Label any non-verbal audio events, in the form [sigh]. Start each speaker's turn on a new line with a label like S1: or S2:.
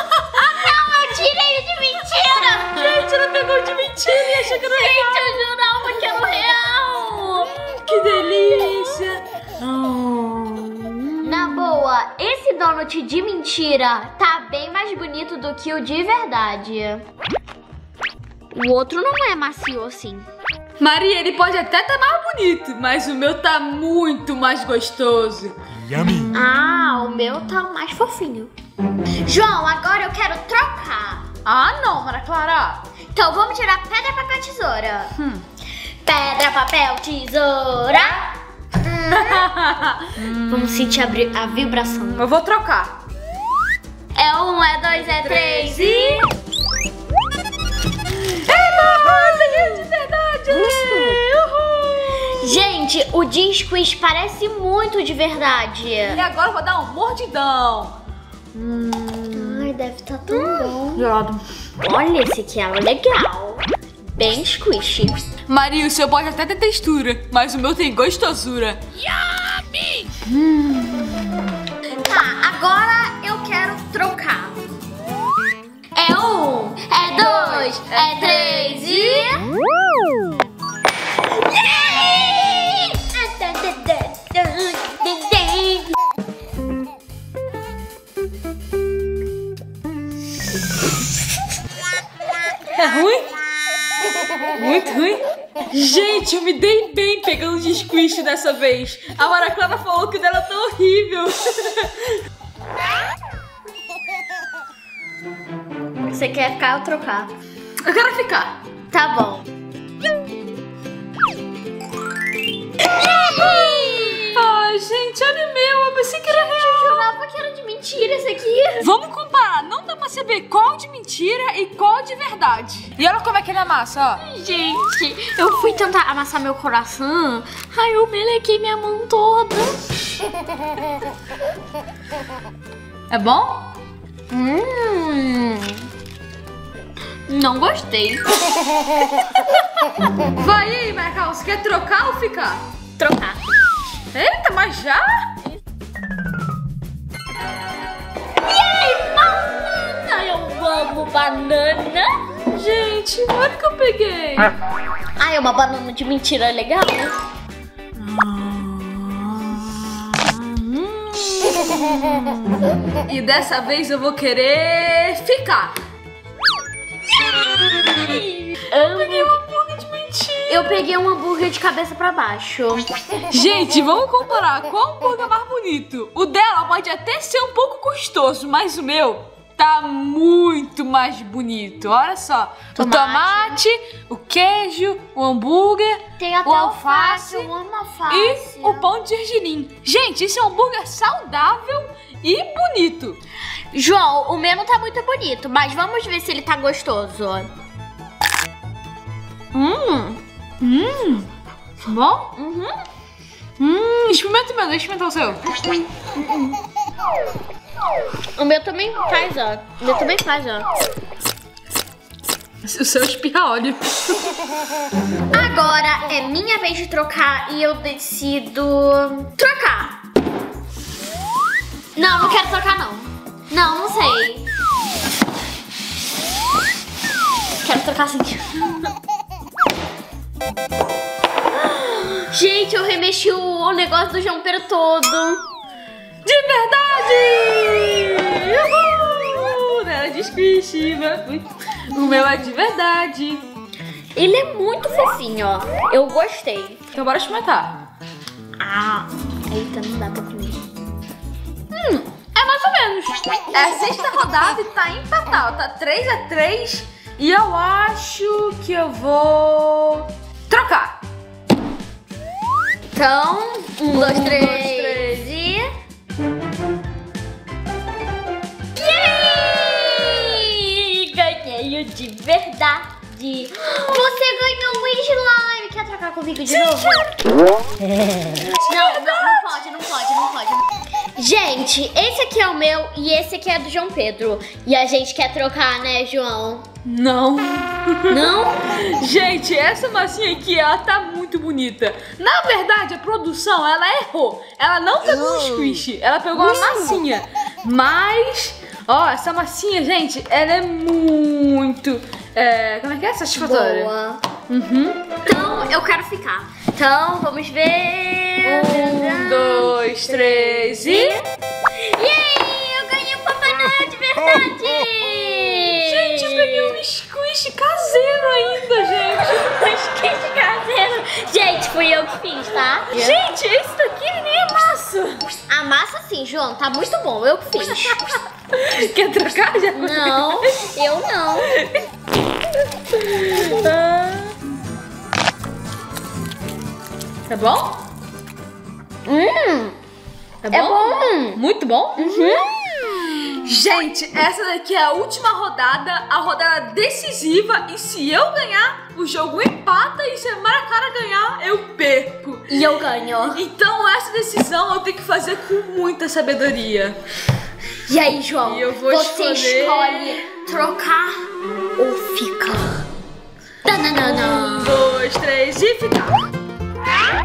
S1: mentira!
S2: Gente, ela pegou de mentira e achou que era real.
S1: Gente, eu jurava que era o real!
S2: Que delícia.
S1: Na boa, esse donut de mentira tá bem mais bonito do que o de verdade. O outro não é macio assim.
S2: Maria, ele pode até estar mais bonito, mas o meu tá muito mais gostoso.
S1: Ah, o meu tá mais fofinho. João, agora eu quero trocar.
S2: Ah, não, Mara Clara.
S1: Então vamos tirar pedra, papel, tesoura. Pedra, papel, tesoura. Hum. [laughs] Vamos sentir a, vibração.
S2: Eu vou trocar.
S1: É um, é dois, é três e.
S2: É de verdade. Uhul.
S1: Gente, o disco parece muito de verdade.
S2: E agora eu vou dar um mordidão.
S1: Ai, deve estar tão bom.
S2: Gelado.
S1: Olha, esse aqui é legal. Bem squishy.
S2: Maria, o seu pode até ter textura, mas o meu tem gostosura.
S1: Tá, agora eu quero trocar. É um, é dois, é três e.
S2: É ruim? Muito ruim? Gente, eu me dei bem pegando de squish dessa vez. A Mara Clara falou que o dela tá horrível.
S1: Você quer ficar ou trocar?
S2: Eu quero ficar.
S1: Tá bom.
S2: Ai, gente, olha o meu. Eu pensei que era real.
S1: Eu jurava que era de mentira esse aqui.
S2: Vamos Não dá pra saber qual de mentira e qual de verdade. E olha como é que ele amassa, ó.
S1: Gente, eu fui tentar amassar meu coração. Ai, eu melequei minha mão toda.
S2: É bom?
S1: Hum. Não gostei.
S2: Vai aí, Marcal. Você quer trocar ou ficar?
S1: Trocar.
S2: Eita, mas já?
S1: Amo banana.
S2: Gente, olha o que eu peguei.
S1: Ai, uma banana de mentira legal.
S2: E dessa vez eu vou querer ficar.
S1: Amo.
S2: Peguei uma hambúrguer de mentira.
S1: eu peguei um hambúrguer de cabeça pra baixo.
S2: Gente, vamos comparar qual hambúrguer é mais bonito. O dela pode até ser um pouco custoso, mas o meu tá muito mais bonito. Olha só. O
S1: Tomate.
S2: tomate, o queijo, o hambúrguer,
S1: Tem até
S2: o alface
S1: alface.
S2: e o pão de gergelim. Gente, esse é um hambúrguer saudável e bonito.
S1: João, o meu não tá muito bonito, mas vamos ver se ele tá gostoso. Hum.
S2: Hum, bom?
S1: Uhum.
S2: Hum, experimenta o meu, deixa eu experimentar o seu.
S1: O meu também faz, ó. O meu também faz, ó.
S2: O seu espirra óleo.
S1: Agora é minha vez de trocar e eu decido trocar. Não, não quero trocar não. Não, não sei. Quero trocar sim. Gente, eu remexi o, o negócio do João Pedro todo.
S2: De verdade! Uhul! Não era de o meu é de verdade.
S1: Ele é muito fofinho, ó. Eu gostei.
S2: Então bora experimentar.
S1: Ah, eita, não dá pra comer.
S2: É mais ou menos. É a sexta rodada e tá empatado. Tá 3 a 3 E eu acho que eu vou trocar.
S1: Então, um, dois, três, verdade. Você ganhou o slime. Quer trocar comigo de novo? Não, não, não pode, não pode, não pode. Gente, esse aqui é o meu e esse aqui é do João Pedro. E a gente quer trocar, né, João?
S2: Não.
S1: Não? [laughs]
S2: Gente, essa massinha aqui, ela tá muito bonita. Na verdade, a produção, ela errou. Ela não pegou um squish, ela pegou uma massinha. Mas, ó, essa massinha, gente, ela é muito... É, como é que é? Satisfatória.
S1: Boa.
S2: Uhum.
S1: Então, eu quero ficar. Então, vamos ver.
S2: Um, dois, três e...
S1: Yay! Eu ganhei o Papai Noel de verdade! [laughs]
S2: Um squish caseiro ainda, gente.
S1: Esquece caseiro. Gente, fui eu que fiz, tá?
S2: Gente, esse daqui nem é massa.
S1: A massa sim, João, tá muito bom. Eu que fiz. [laughs]
S2: Quer trocar já?
S1: Não, eu não.
S2: Ah. Tá bom?
S1: Hum,
S2: Tá
S1: é bom.
S2: Muito bom?
S1: Uhum.
S2: Gente, essa daqui é a última rodada, a rodada decisiva. E se eu ganhar, o jogo empata. E se a Maracara ganhar, eu perco.
S1: E eu ganho.
S2: Então, essa decisão eu tenho que fazer com muita sabedoria.
S1: E aí, João?
S2: E eu vou
S1: você
S2: escolher-
S1: escolhe trocar ou ficar? Tananana.
S2: Um, dois, três e ficar.